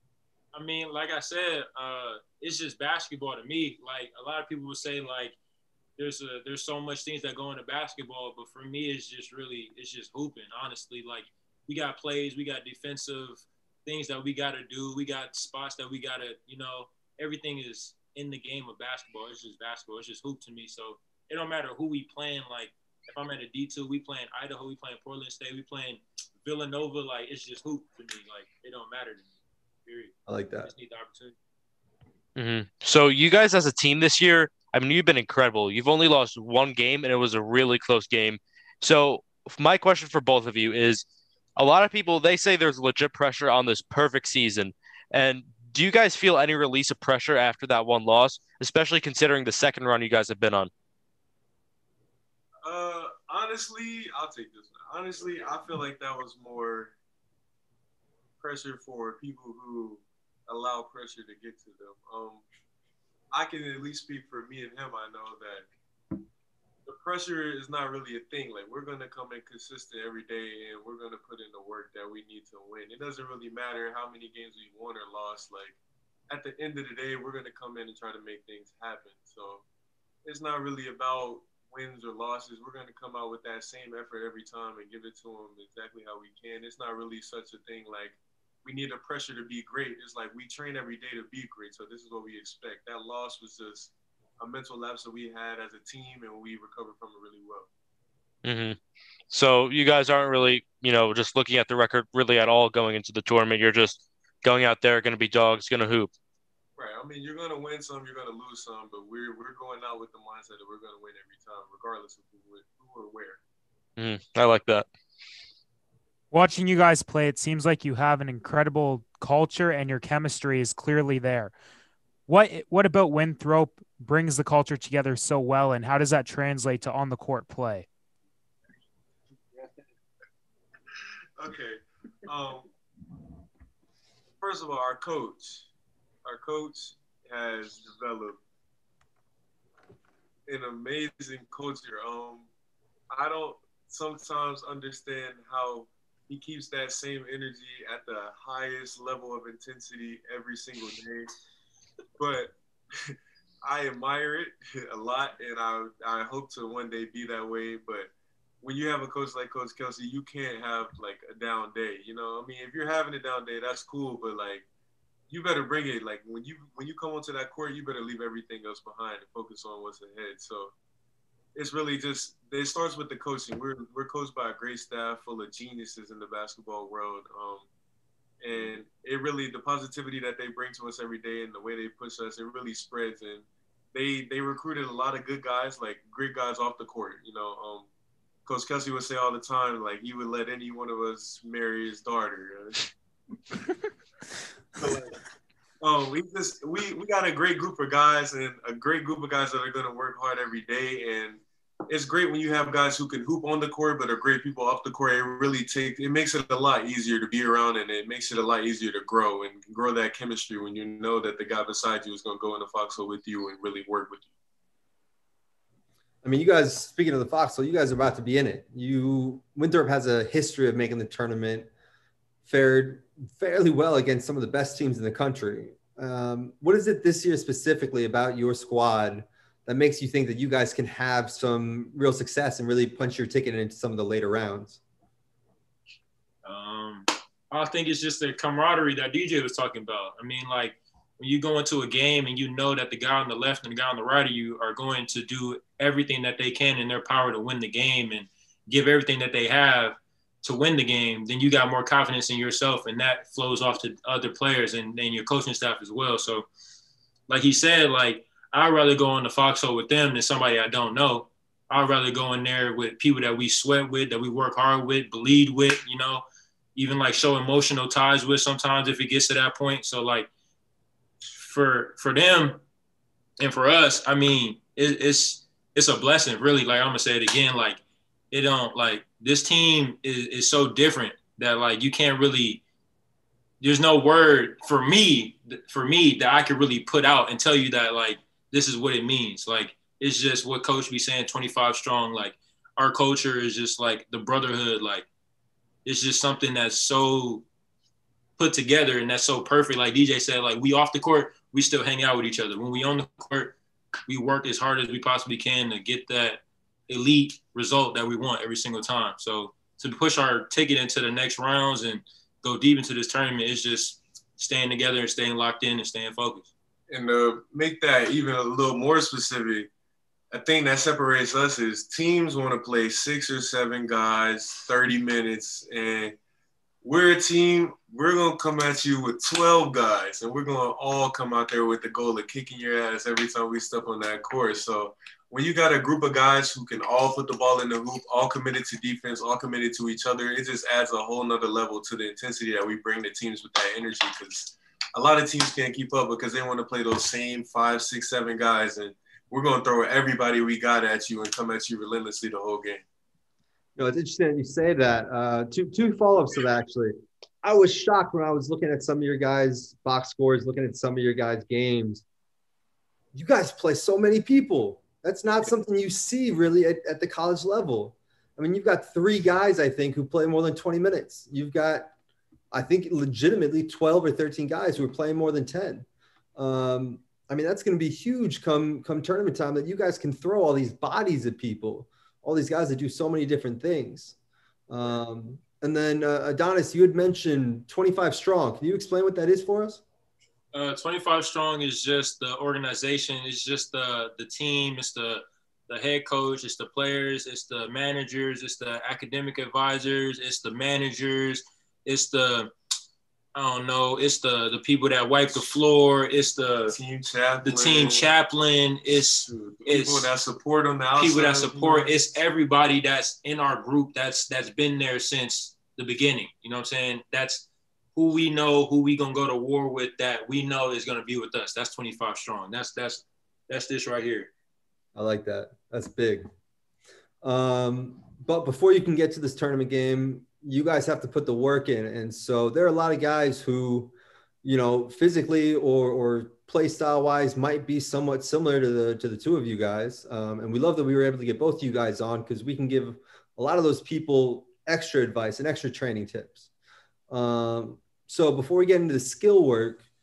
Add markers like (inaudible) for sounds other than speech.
I mean, like I said, uh, it's just basketball to me. Like a lot of people would say, like there's a there's so much things that go into basketball, but for me, it's just really it's just hooping. Honestly, like we got plays, we got defensive things that we got to do, we got spots that we got to, you know, everything is in the game of basketball. It's just basketball. It's just hoop to me. So it don't matter who we playing. Like if I'm at a D two, we playing Idaho, we playing Portland State, we playing Villanova. Like it's just hoop to me. Like it don't matter to me. Period. I like I that. just need the opportunity. Hmm So you guys as a team this year, I mean, you've been incredible. You've only lost one game, and it was a really close game. So my question for both of you is: a lot of people they say there's legit pressure on this perfect season, and do you guys feel any release of pressure after that one loss, especially considering the second run you guys have been on? Uh, honestly, I'll take this one. Honestly, I feel like that was more pressure for people who allow pressure to get to them. Um, I can at least speak for me and him. I know that the pressure is not really a thing. Like we're gonna come in consistent every day, and we're gonna put in the work that we need to win. It doesn't really matter how many games we won or lost. Like at the end of the day, we're gonna come in and try to make things happen. So it's not really about wins or losses. We're going to come out with that same effort every time and give it to them exactly how we can. It's not really such a thing like we need the pressure to be great. It's like we train every day to be great. So this is what we expect. That loss was just a mental lapse that we had as a team, and we recovered from it really well. hmm So you guys aren't really, you know, just looking at the record really at all going into the tournament. You're just going out there, going to be dogs, going to hoop. Right. I mean, you're going to win some, you're going to lose some, but we're we're going out with the mindset that we're going to win every time, regardless of who, who or where. Mhm. I like that. Watching you guys play, it seems like you have an incredible culture and your chemistry is clearly there. What what about Winthrop brings the culture together so well and how does that translate to on the court play? okay. Um, first of all, our coach, our coach has developed an amazing culture. Um, I don't sometimes understand how he keeps that same energy at the highest level of intensity every single day. But (laughs) I admire it a lot, and I I hope to one day be that way. But when you have a coach like Coach Kelsey, you can't have like a down day. You know, I mean, if you're having a down day, that's cool, but like you better bring it. Like when you when you come onto that court, you better leave everything else behind and focus on what's ahead. So it's really just it starts with the coaching. We're we're coached by a great staff full of geniuses in the basketball world. Um, and it really the positivity that they bring to us every day and the way they push us, it really spreads. And they they recruited a lot of good guys, like great guys off the court. You know, um, Coach Kelsey would say all the time, like he would let any one of us marry his daughter. oh, (laughs) we just we we got a great group of guys and a great group of guys that are going to work hard every day. And it's great when you have guys who can hoop on the court, but are great people off the court. It really takes it makes it a lot easier to be around, and it makes it a lot easier to grow and grow that chemistry when you know that the guy beside you is going to go in the foxhole with you and really work with you. I mean, you guys, speaking of the Foxhole, you guys are about to be in it. You Winthrop has a history of making the tournament, fared fairly well against some of the best teams in the country. Um, what is it this year specifically about your squad that makes you think that you guys can have some real success and really punch your ticket into some of the later rounds? Um, I think it's just the camaraderie that DJ was talking about. I mean, like when you go into a game and you know that the guy on the left and the guy on the right of you are going to do everything that they can in their power to win the game and give everything that they have to win the game, then you got more confidence in yourself, and that flows off to other players and, and your coaching staff as well. So, like he said, like I'd rather go on the foxhole with them than somebody I don't know. I'd rather go in there with people that we sweat with, that we work hard with, bleed with, you know, even like show emotional ties with sometimes if it gets to that point. So like for for them and for us, I mean, it, it's it's a blessing, really. Like I'm gonna say it again, like it don't like this team is, is so different that like you can't really there's no word for me for me that I could really put out and tell you that like this is what it means. Like it's just what coach be saying 25 strong. Like our culture is just like the brotherhood. Like it's just something that's so put together and that's so perfect. Like DJ said, like we off the court, we still hang out with each other. When we on the court, we work as hard as we possibly can to get that elite result that we want every single time. So to push our ticket into the next rounds and go deep into this tournament is just staying together and staying locked in and staying focused. And to make that even a little more specific, a thing that separates us is teams want to play six or seven guys, 30 minutes, and we're a team, we're gonna come at you with 12 guys, and we're gonna all come out there with the goal of kicking your ass every time we step on that court. So when you got a group of guys who can all put the ball in the hoop, all committed to defense, all committed to each other, it just adds a whole nother level to the intensity that we bring to teams with that energy. Because a lot of teams can't keep up because they want to play those same five, six, seven guys, and we're gonna throw everybody we got at you and come at you relentlessly the whole game. You know, it's interesting that you say that. Uh, two two follow ups to that actually. I was shocked when I was looking at some of your guys' box scores, looking at some of your guys' games. You guys play so many people. That's not something you see really at, at the college level. I mean, you've got three guys, I think, who play more than 20 minutes. You've got, I think, legitimately 12 or 13 guys who are playing more than 10. Um, I mean, that's going to be huge come come tournament time that you guys can throw all these bodies at people all these guys that do so many different things. Um, and then uh, Adonis, you had mentioned 25 strong. Can you explain what that is for us? Uh, 25 strong is just the organization. It's just the the team. It's the the head coach. It's the players. It's the managers. It's the academic advisors. It's the managers. It's the I don't know. It's the the people that wipe the floor. It's the team chaplain. The team chaplain. It's it's people that support on the outside. People that support. It's everybody that's in our group that's that's been there since the beginning. You know what I'm saying? That's who we know, who we gonna go to war with that we know is gonna be with us. That's 25 strong. That's that's that's this right here. I like that. That's big. Um, but before you can get to this tournament game, you guys have to put the work in. And so there are a lot of guys who, you know, physically or or play style wise might be somewhat similar to the to the two of you guys. Um, and we love that we were able to get both of you guys on because we can give a lot of those people extra advice and extra training tips. Um, so before we get into the skill work,